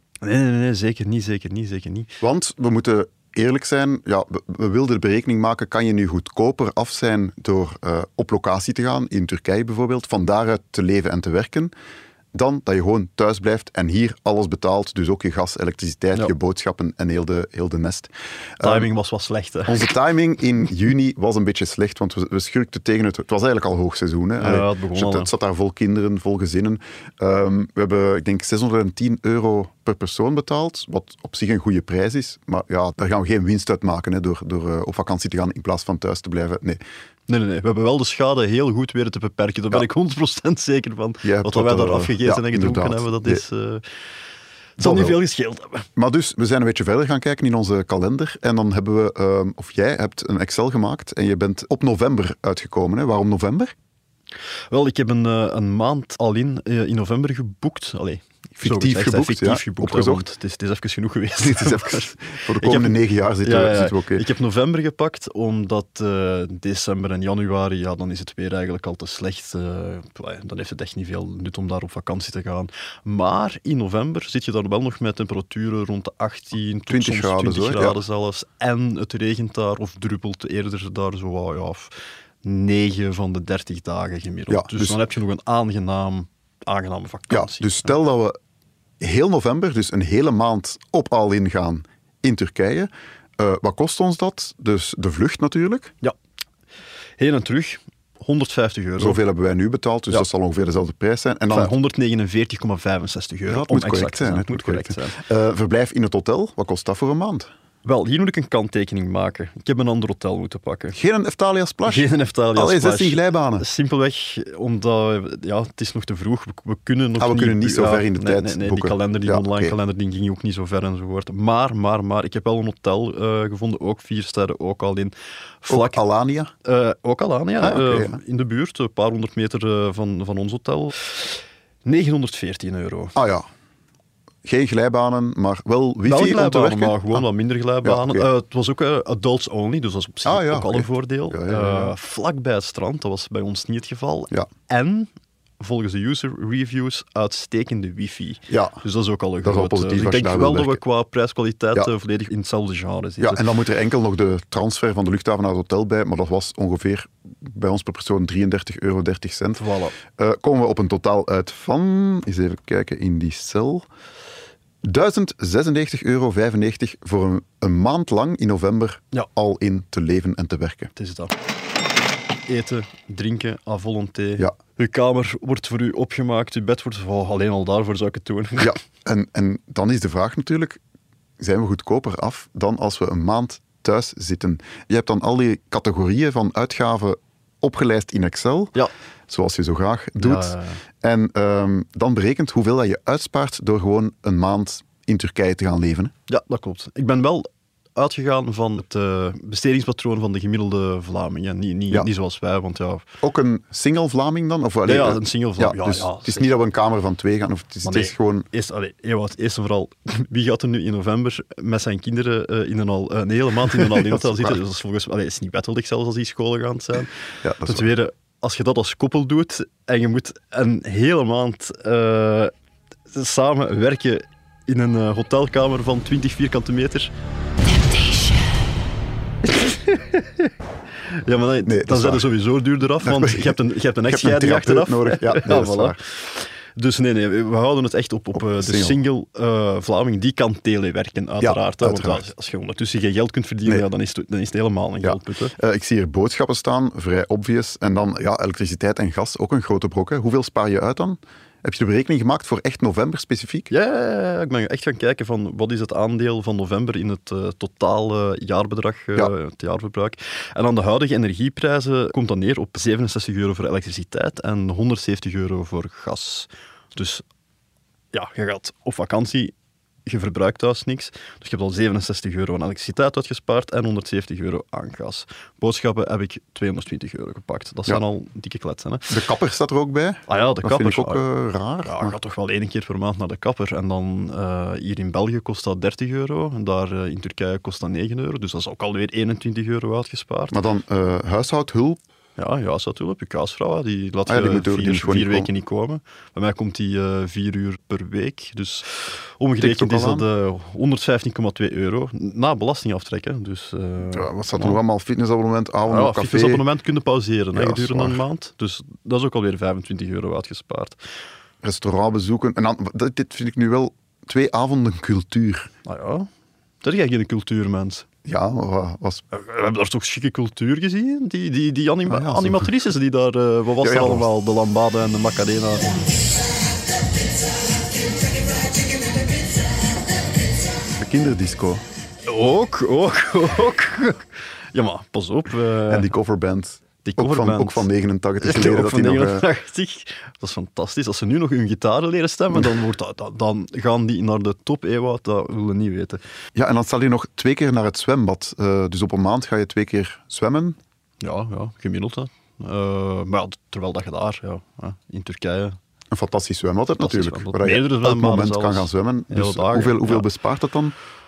Nee, nee, nee, zeker niet, zeker niet, zeker niet. Want we moeten eerlijk zijn, ja, we, we wilden de berekening maken, kan je nu goedkoper af zijn door eh, op locatie te gaan, in Turkije bijvoorbeeld, van daaruit te leven en te werken, dan dat je gewoon thuis blijft en hier alles betaalt, dus ook je gas, elektriciteit, Ja. je boodschappen en heel de, heel de nest. Ehm, Timing was wat slecht, hè. onze timing in juni was een beetje slecht, want we, we schurkten tegen het... Het was eigenlijk al hoogseizoen. Hè? Allee, het begon zat- al, hè. het zat daar vol kinderen, vol gezinnen. Ehm, we hebben, ik denk, 610 euro per persoon betaald, wat op zich een goede prijs is. Maar ja, daar gaan we geen winst uit maken hè, door, door eh, op vakantie te gaan in plaats van thuis te blijven. Nee, Nee, nee, nee. We hebben wel de schade heel goed weten te beperken. Daar ben ik 100% zeker van. Jij hebt Wat wij dat, daar eh, afgegeten ja, en gedronken inderdaad. hebben, dat Nee. is... eh, het zal niet wel. veel gescheeld hebben. Maar dus, we zijn een beetje verder gaan kijken in onze kalender. En dan hebben we, ehm, of jij hebt een Excel gemaakt en je bent op november uitgekomen. Hè. Waarom november? Wel, ik heb een, eh, een maand al in, eh, in november geboekt. Allee, Fictief zo gezegd, hè, geboekt, fictief ja. geboekt. hè, Opgezocht. want Het is, het is even genoeg geweest. Dit is even, voor de komende negen jaar zitten, Ja, we- ja, ja. zitten we oké. Ik heb november gepakt, omdat eh, december en januari, ja, dan is het weer eigenlijk al te slecht. Eh, pwai, dan heeft het echt niet veel nut om daar op vakantie te gaan. Maar in november zit je dan wel nog met temperaturen rond de 18 tot 20 soms graden 20 zo, ja. graden zelfs. En het regent daar, of druppelt eerder daar zo, wat, ja, 9 van de 30 dagen gemiddeld. Ja, dus, dus- dan heb je nog een aangenaam, aangename Ja, vakantie. dus stel dat we heel november, dus een hele maand, op al in gaan in Turkije. Eh, wat kost ons dat? Dus de vlucht natuurlijk. Ja. Heen en terug, 150 euro. Zoveel hebben wij nu betaald, dus Ja. dat zal ongeveer dezelfde prijs zijn. En dan, Enfin, 149,65 euro. Ja, het om moet exact correct te zijn. hè, Het moet correct zijn. Eh, verblijf in het hotel, wat kost dat voor een maand? Wel, hier moet ik een kanttekening maken. Ik heb een ander hotel moeten pakken. Geen een Eftalia Splash? Geen Eftalia Allee, Splash. 16 glijbanen. Simpelweg omdat ja, het is nog te vroeg. We, we kunnen nog Ah, we niet, kunnen niet zo ja, ver in de nee, tijd Nee, nee, boeken. die kalender, die Ja, online oké. kalender, die ging ook niet zo ver enzovoort. Maar, maar, maar, ik heb wel een hotel eh, gevonden, ook vier sterren, ook al in. Vlak Ook Alania. eh, ook al aan, ja. Ah, oké, Eh, ja. in de buurt, een paar honderd meter eh, van, van ons hotel. 914 euro. Ah ja. Geen glijbanen, maar wel Wel wifi om te glijbanen, werken. maar gewoon Ah, wat minder glijbanen. Ja, oké. Eh, het was ook eh, adults only, dus dat is op zich Ah, ja, ook al oké. een voordeel. Ja, ja, ja. Eh, vlak bij het strand, dat was bij ons niet het geval. Ja. En, volgens de user reviews, uitstekende wifi. Ja. Dus dat is ook al een Dat is al grote- positief dus ik als je denk daar wel dat wil we werken. qua prijskwaliteit Ja. eh, volledig in hetzelfde genre zitten. Ja, en dan moet er enkel nog de transfer van de luchthaven naar het hotel bij, maar dat was ongeveer bij ons per persoon 33,30 euro. Voilà. Eh, komen we op een totaal uit van, eens even kijken in die cel, 1096,95 euro voor een, een maand lang in november Ja. al in te leven en te werken. Het is dat. Eten, drinken, à volonté. Ja. Uw kamer wordt voor u opgemaakt, uw bed wordt... oh, alleen al daarvoor zou ik het doen. Ja, en, en dan is de vraag natuurlijk, zijn we goedkoper af dan als we een maand thuis zitten? Je hebt dan al die categorieën van uitgaven opgelijst in Excel, Ja. zoals je zo graag doet. ja, ja. En ehm, dan berekent hoeveel dat je uitspaart door gewoon een maand in Turkije te gaan leven. hè. Ja, dat klopt. Ik ben wel uitgegaan van het eh, bestedingspatroon van de gemiddelde Vlaming. Ja, niet, niet, Ja. niet zoals wij, want ja... Ook een single Vlaming dan? Of, allee, ja, eh, een single Vlaming. Ja, dus ja, het is zeker. niet dat we een kamer van twee gaan. Of het is, maar het is nee, gewoon... Eerst, allee, Ewout, eerst en vooral, wie gaat er nu in november met zijn kinderen eh, in een, al, een hele maand in een al hotel is zitten? waar. Dus dat is volgens mij allee, is niet wettelijk zelfs als die scholen gaan zijn. Ja, dat Ten is waar. tweede, als je dat als koppel doet en je moet een hele maand eh, samen werken in een eh, hotelkamer van 20 vierkante meter, Ja, maar dan, dat is dan zijn waar. er sowieso duurder af, want je hebt een, je hebt een Je hebt een echtscheiding therapeut achteraf. nodig. Ja, nee, dat is waar. Dus nee, nee, we houden het echt op, op, eh, de single. single, eh, Vlaming. Die kan telewerken, uiteraard. hè, want uiteraard. als- als je ondertussen geen geld kunt verdienen, Nee. ja, dan, is het, dan is het helemaal een geldput. hè. Eh, ik zie hier boodschappen staan, vrij obvious. En dan ja, elektriciteit en gas, ook een grote brok. Hè. Hoeveel spaar je uit dan? Heb je de berekening gemaakt voor echt november specifiek? Ja, ja, ja, ja, ik ben echt gaan kijken van wat is het aandeel van november in het eh, totale jaarbedrag, eh, Ja. het jaarverbruik. En aan de huidige energieprijzen komt dat neer op 67 euro voor elektriciteit en 170 euro voor gas. Dus ja, je gaat op vakantie, je verbruikt thuis niks. Dus je hebt al 67 euro aan elektriciteit uitgespaard en 170 euro aan gas. Boodschappen heb ik 220 euro gepakt. Dat zijn al dikke kletsen. Hè? De kapper staat er ook bij. Ah ja, de dat vind kappers. ik ook ah, eh, raar. ja, maar- je gaat toch wel één keer per maand naar de kapper. En dan eh, hier in België kost dat 30 euro. En daar eh, in Turkije kost dat 9 euro. Dus dat is ook alweer 21 euro uitgespaard. Maar dan eh, huishoudhulp. Ja, ja, zat wel op je kaasvrouw. hè. Die laat Ah ja, je die moet door- vier, die is vier gewoon niet weken komen. niet komen. Bij mij komt die eh vier uur per week. Dus Tikt omgerekend ook is al dat eh 115,2 euro. Na belasting aftrekken. Dus, eh, Ja, wat staat er nog allemaal? Fitnessabonnement, avond, ja, café. fitnessabonnement kunnen pauzeren hè, Ja, gedurende zwaar. een maand. Dus dat is ook alweer 25 euro uitgespaard. restaurant bezoeken. En dan, dat- dit vind ik nu wel twee avonden cultuur. Nou ja, dat is geen cultuurmens. Ja, wa- was... Eh, We hebben daar toch chique cultuur gezien? Die, die, die anima- Ah, ja, zo. animatrices die daar... eh, wat was Ja, er ja, dat allemaal? De Lambada en de Macarena. een kinderdisco. Ook, ook, ook. Ja, maar pas op. eh, en die coverband. die Ook van, coverband. ook van 89 Echt, geleden. ook Dat van die nog, eh, 89. Dat is fantastisch. Als ze nu nog hun gitaren leren stemmen, dan, wordt dat, dat- dan gaan die naar de top, Ewout. Dat willen we niet weten. ja, en dan zal je nog twee keer naar het zwembad. Eh, dus op een maand ga je twee keer zwemmen. Ja, ja, gemiddeld, hè. Eh, maar ja, terwijl dat je daar, ja, hè, in Turkije... Een fantastisch zwembad hebt Fantastisch natuurlijk. zwembad. Waar je Meerdere op elk zwembaden moment kan zelfs. gaan zwemmen. Hele Dus dagen, hoeveel, hoeveel ja. bespaart dat dan?